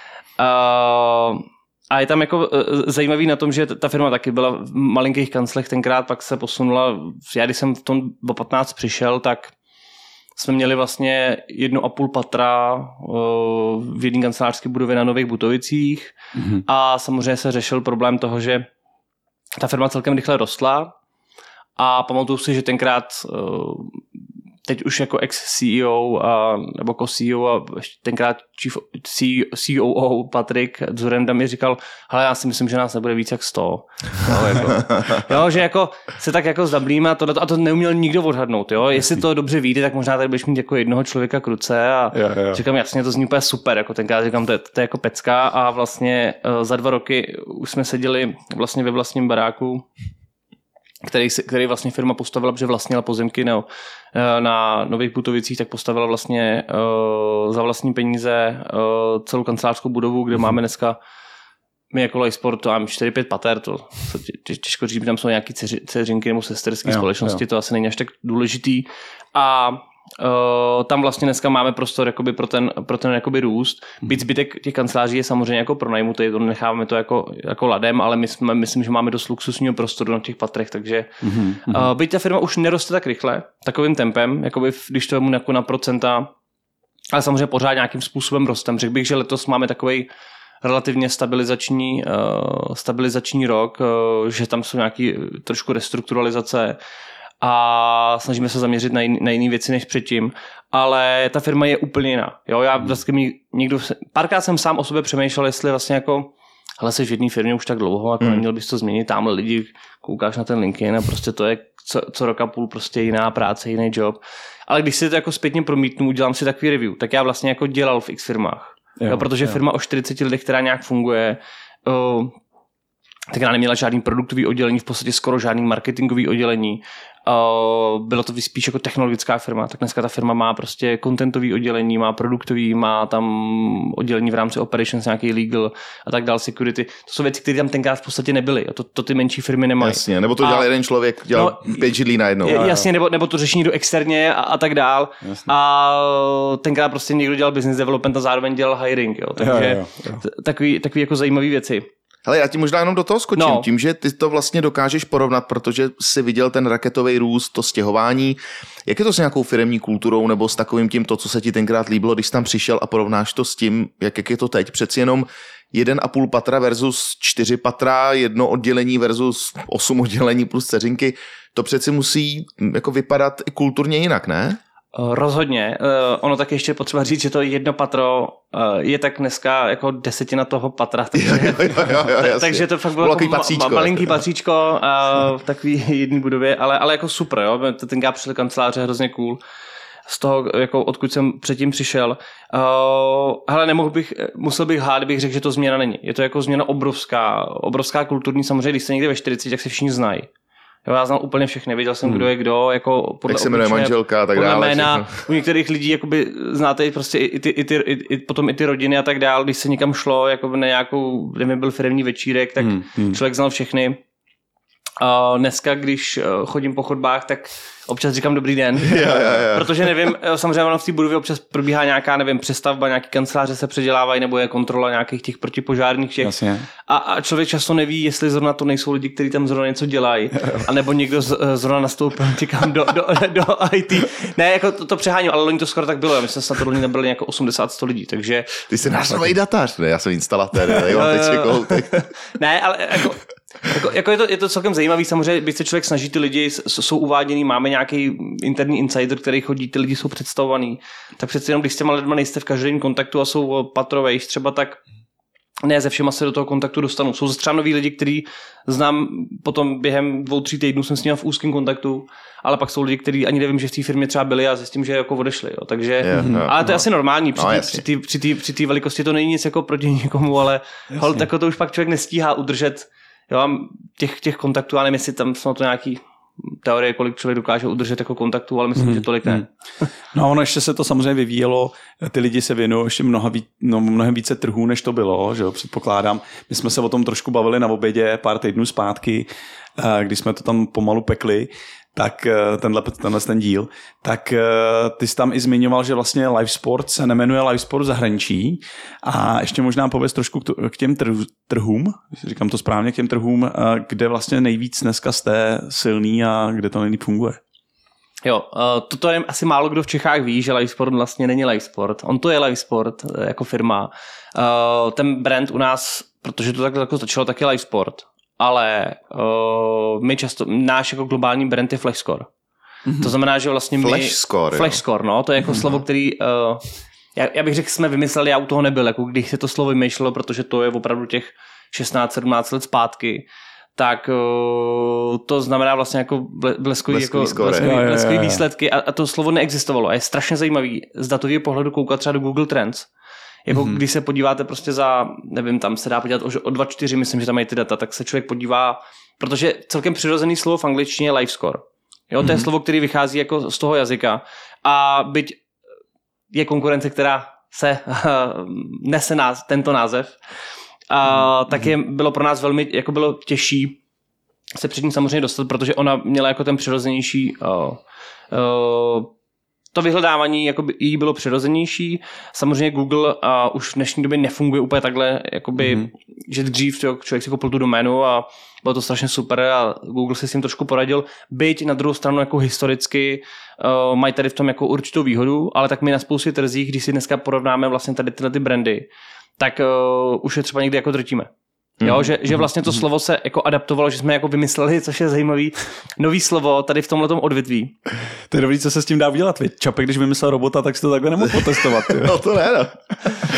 Uh, a je tam jako eh, zajímavý na tom, že ta firma taky byla v malinkých kanclech tenkrát, pak se posunula, já když jsem v tom do 15 přišel, tak jsme měli vlastně jedno a půl patra eh, v jedné kancelářské budově na Nových Butovicích Mhm. a samozřejmě se řešil problém toho, že ta firma celkem rychle rostla a pamatuju si, že tenkrát eh, teď už jako ex-CEO a, nebo jako CEO a tenkrát chief, COO Patrik Zurenda mi říkal, hele já si myslím, že nás nebude víc jak 100. Jo, jako, jo že jako se tak jako zablíme a, tohleto, a to neuměl nikdo odhadnout. Jo? Jestli to dobře vyjde, tak možná tady budeš mít jako jednoho člověka k ruce a Jo, jo. říkám, jasně, to zní úplně super, jako tenkrát říkám, to je, to je jako pecka a vlastně uh, za dva roky už jsme seděli vlastně ve vlastním baráku, který, který vlastně firma postavila, protože vlastnila pozemky no, na Nových Butovicích, tak postavila vlastně uh, za vlastní peníze uh, celou kancelářskou budovu, kde máme dneska my jako Lifesport, to mám 4-5 pater, to těžko říct, tam jsou nějaké dceři- dceřinky nebo sesterské společnosti, jo. to asi není až tak důležitý. A uh, tam vlastně dneska máme prostor jakoby pro ten, pro ten jakoby růst. Byť zbytek těch kanceláří je samozřejmě jako pronajmutý, to necháváme to jako, jako ladem, ale my jsme, myslím, že máme dost luxusního prostoru na těch patrech, takže Mhm. uh, byť ta firma už neroste tak rychle, takovým tempem, jakoby když to vemu jako na procenta, ale samozřejmě pořád nějakým způsobem rostem. Řekl bych, že letos máme takový relativně stabilizační, uh, stabilizační rok, uh, že tam jsou nějaký eh, trošku restrukturalizace a snažíme se zaměřit na, jiný, na jiné věci než předtím, ale ta firma je úplně jiná. Jo, já vlastně mi někdo, se- párkrát jsem sám o sobě přemýšlel, jestli vlastně jako ale jsi v jedné firmě už tak dlouho, jako Hmm. neměl bys to změnit, tamhle lidi, koukáš na ten LinkedIn a prostě to je co, co roka půl prostě jiná práce, jiný job. Ale když si to jako zpětně promítnu, udělám si takový review, tak já vlastně jako dělal v X firmách. Jo, jo, protože jo. firma o 40 lidech, která nějak funguje, uh, tak já neměla žádný produktový oddělení, v podstatě skoro žádný marketingový oddělení. Uh, bylo to spíš jako technologická firma, tak dneska ta firma má prostě contentový oddělení, má produktový, má tam oddělení v rámci operations, nějaký legal a tak dále, security. To jsou věci, které tam tenkrát v podstatě nebyly. A to, to ty menší firmy nemají. Jasně, nebo to dělal A- jeden člověk, dělal No, pět židlí najednou. Je- Jasně, nebo, nebo to řeší někdo externě a, a tak dál. Jasně. A tenkrát prostě někdo dělal business development a zároveň dělal hiring. Jo. Takže Jo, jo, jo. takový, takový jako zajímavé věci. Hele, já ti možná jenom do toho skočím, No. tím, že ty to vlastně dokážeš porovnat, protože jsi viděl ten raketový růst, to stěhování. Jak je to s nějakou firemní kulturou nebo s takovým tím, to, co se ti tenkrát líbilo, když jsi tam přišel a porovnáš to s tím, jak, jak je to teď? Přeci jenom jeden a půl patra versus čtyři patra, jedno oddělení versus osm oddělení plus ceřinky. To přeci musí jako vypadat i kulturně jinak, ne? Eh, Rozhodně. Eh, Ono tak ještě potřeba říct, že to jedno patro eh, je tak dneska jako desetina toho patra. Takže, jo, jo, jo, jasně. takže to fakt bylo jako patříčko, ma- malinký jako. patříčko a v takový jedné budově, ale, ale jako super, jo. To Tenkrát přišel kanceláře hrozně cool z toho, jako odkud jsem předtím přišel. Uh, hele, nemohl bych, musel bych hádat, bych řekl, že to změna není. Je to jako změna obrovská, obrovská kulturní, samozřejmě, když jste někde ve 40, tak se všichni znají. Jo, já znám úplně všechny, věděl jsem, kdo je kdo, jako podle Jak se jmenuje manželka a tak podle dále. jména. U některých lidí jakoby znáte prostě i ty, i ty, i, i, potom i ty rodiny a tak dál. Když se někam šlo, jako na nějakou, nevím, byl firmní večírek, tak Hmm, hmm. člověk znal všechny. A dneska, když eh, chodím po chodbách, tak občas říkám dobrý den, Jo, jo, jo. protože nevím, eh, samozřejmě ono v té budově občas probíhá nějaká, nevím, přestavba, nějaký kanceláře se předělávají, nebo je kontrola nějakých těch protipožárních všech. Jasně. A, a člověk často neví, jestli zrovna to nejsou lidi, kteří tam zrovna něco dělají, anebo někdo z, eh, zrovna nastoupil někam do, do, do IT. Ne, jako to, to přeháním, ale loni to skoro tak bylo. My jsme snad to loni nebyli jako 80-100 lidí, takže Ty jsi náš nový datář, ne? Já jsem instalatér, já mám teď kohoutek. ne, ale jako, jako, jako je, to, je to celkem zajímavý, samozřejmě, když se člověk snaží, ty lidi jsou uváděný, máme nějaký interní insider, který chodí, ty lidi jsou představovaný, tak přece jenom, když s těma lidma nejste v každém kontaktu a jsou patrovejš třeba, tak ne ze všema se do toho kontaktu dostanu. Jsou třeba noví lidi, který znám potom během dvou, tří týdnů jsem s nimi v úzkém kontaktu, ale pak jsou lidi, kteří ani nevím, že v té firmě třeba byli a zjistím, že jako odešli. Jo. Takže, Jo, jo, ale to je no. asi normální. Při No, té při té- při velikosti to není nic jako proti nikomu, ale hol, jako to už pak člověk nestíhá udržet. Jo, těch, těch kontaktů, já nevím, jestli tam jsou na to nějaký teorie, kolik člověk dokáže udržet jako kontaktů, ale myslím, že tolik ne. No ono ještě se to samozřejmě vyvíjelo, ty lidi se věnují ještě mnoha, ví- no, mnohem více trhů, než to bylo, že jo, předpokládám. My jsme se o tom trošku bavili na obědě pár týdnů zpátky, eh, když jsme to tam pomalu pekli, tak eh, tenhle, tenhle ten díl, tak eh, ty jsi tam i zmiňoval, že vlastně live sport se nemenuje live sport zahraničí a ještě možná pověz trošku k, těm trh- trhům, říkám to správně, k těm trhům, eh, kde vlastně nejvíc dneska jste silný a kde to nejlíp funguje. Jo, toto je asi málo kdo v Čechách ví, že live sport vlastně není live sport. On to je live sport jako firma. Ten brand u nás, protože to takhle jako začalo, tak je live sport. Ale uh, my často, náš jako globální brand je Flashscore. Mm-hmm. To znamená, že vlastně my... Flash score, no, to je jako mm-hmm. slovo, který... Uh, já, já bych řekl, jsme vymysleli, já u toho nebyl, jako když se to slovo vymýšlelo, protože to je opravdu těch 16-17 let zpátky, tak uh, to znamená vlastně jako ble- bleskový, Bleskový jako, score. bleskový, Jo, jo, jo, bleskový jo. výsledky a, a to slovo neexistovalo. A je strašně zajímavý z datového pohledu koukat třeba do Google Trends. Jako mm-hmm. když se podíváte prostě za, nevím, tam se dá podívat o, o 2.4, myslím, že tam mají ty data, tak se člověk podívá, protože celkem přirozený slovo v angličtině je live score. Jo, to je slovo, který vychází jako z toho jazyka. A byť je konkurence, která se nese náz, tento název, a tak je, bylo pro nás velmi, jako bylo těžší se před ní samozřejmě dostat, protože ona měla jako ten přirozenější uh, uh, to vyhledávání jako by jí bylo přirozenější. Samozřejmě Google uh, už v dnešní době nefunguje úplně takhle, jakoby, mm-hmm. že dřív to, člověk si koupil tu doménu a bylo to strašně super a Google si s tím trošku poradil. Byť na druhou stranu jako historicky uh, mají tady v tom jako určitou výhodu, ale tak my na spoustě trzích, když si dneska porovnáme vlastně tady tyhle ty brandy, tak uh, už je třeba někdy jako drtíme. Jo, že, že vlastně to slovo se jako adaptovalo, že jsme jako vymysleli, což je zajímavý, nový slovo tady v tomhle odvětví. To je dobrý, co se s tím dá udělat. Viď? Čapek, když vymyslel robota, tak si to takhle nemohl potestovat. Jo, No to ne, no.